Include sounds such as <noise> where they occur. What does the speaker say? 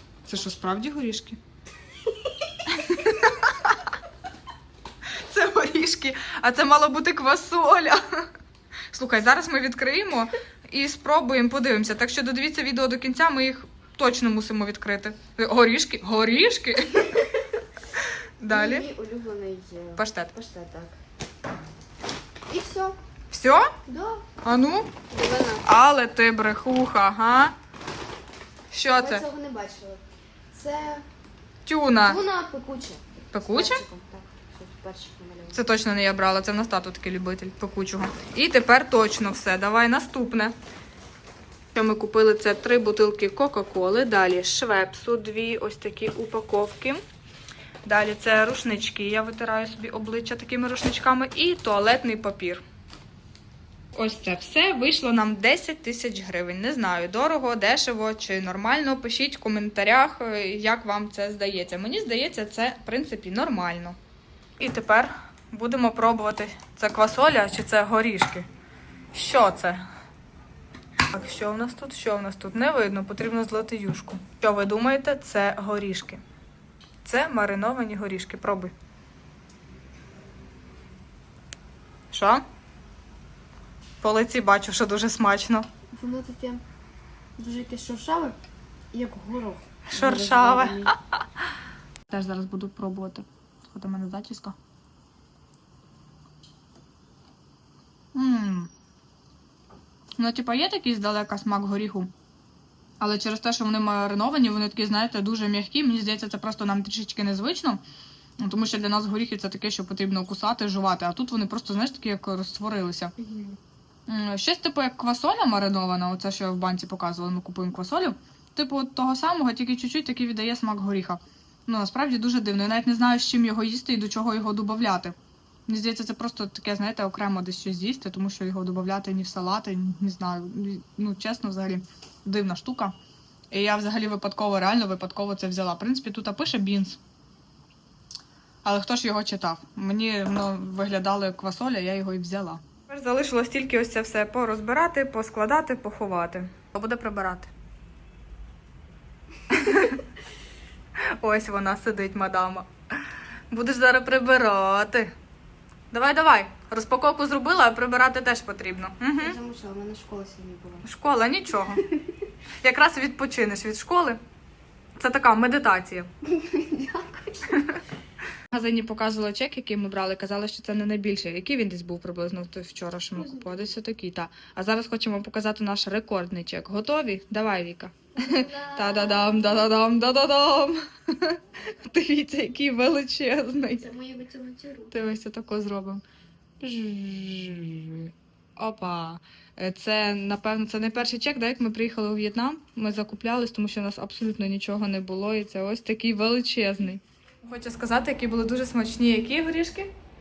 Це що, справді горішки? Це горішки, а це мало бути квасоля. Слухай, зараз ми відкриємо і спробуємо, подивимося. Так що додивіться відео до кінця, ми їх точно мусимо відкрити. Горішки? Горішки? <laughs> Далі. Мій улюблений е, Паштет. паштет, так. І все. Все? Да. А ну? Дивина. Але ти брехуха, га? Що Ми це? цього не бачили. Це Тюна. вона пекуча. Пекуча? З перчиком. Так, тут перчик намальований. Це точно не я брала, це в нас тато такий любитель пекучого. І тепер точно все. Давай наступне. Що ми купили це три бутилки Кока-Коли, далі швепсу, дві ось такі упаковки. Далі це рушнички. Я витираю собі обличчя такими рушничками і туалетний папір. Ось це все вийшло нам 10 тисяч гривень. Не знаю, дорого, дешево чи нормально. Пишіть в коментарях, е, як вам це здається. Мені здається, це в принципі нормально. І тепер будемо пробувати, це квасоля чи це горішки. Що це? Так, що в нас тут? Що в нас тут? Не видно, потрібно злити юшку. Що ви думаєте, це горішки? Це мариновані горішки. Пробуй. Що? По лиці бачу, що дуже смачно. Воно таке дуже якесь шуршаве, як горох. Шуршаве. <laughs> Теж зараз буду пробувати. От у мене зачіска. Ну, типа, є такий здалека смак горіху. Але через те, що вони мариновані, вони такі, знаєте, дуже м'які. Мені здається, це просто нам трішечки незвично. Ну, Тому що для нас горіхи це таке, що потрібно кусати, жувати. А тут вони просто, знаєш, такі, як розтворилися. Щось типу як квасоля маринована, оце що я в банці показувала, ми купуємо квасолю. Типу того самого, тільки чуть-чуть такий віддає смак горіха. Ну, насправді дуже дивно. Я навіть не знаю, з чим його їсти і до чого його додати. Мені здається, це просто таке, знаєте, окремо десь щось з'їсти, тому що його додати ні в салати, не знаю. Ну, чесно, взагалі, дивна штука. І я взагалі випадково, реально випадково це взяла. В принципі, тут пише бінс. Але хто ж його читав? Мені воно виглядало як квасоля, я його і взяла. Тепер залишилось тільки ось це все порозбирати, поскладати, поховати. Хто буде прибирати? <laughs> Ось вона сидить, мадама. Будеш зараз прибирати. Давай, давай. Розпаковку зробила, а прибирати теж потрібно. Я Угу. замучила, в мене школа сьогодні була. Школа, нічого. <laughs> Якраз відпочинеш від школи. Це така медитація. В магазині показувала чек, який ми брали, казали, що це не найбільший. Який він десь був приблизно той вчора, що ми купували? Десь отакий, та. А зараз хочемо показати наш рекордний чек. Готові? Давай, Віка. Та-да-дам, да-да-дам, да-да-дам. <laughs> Дивіться, який величезний. Це моє витягнуті руки. Ти ось тако зробимо. Опа. Це, напевно, це не перший чек, да, як ми приїхали у В'єтнам. Ми закуплялись, тому що у нас абсолютно нічого не було. І це ось такий величезний. Хочу сказати, які були дуже смачні. Які горішки?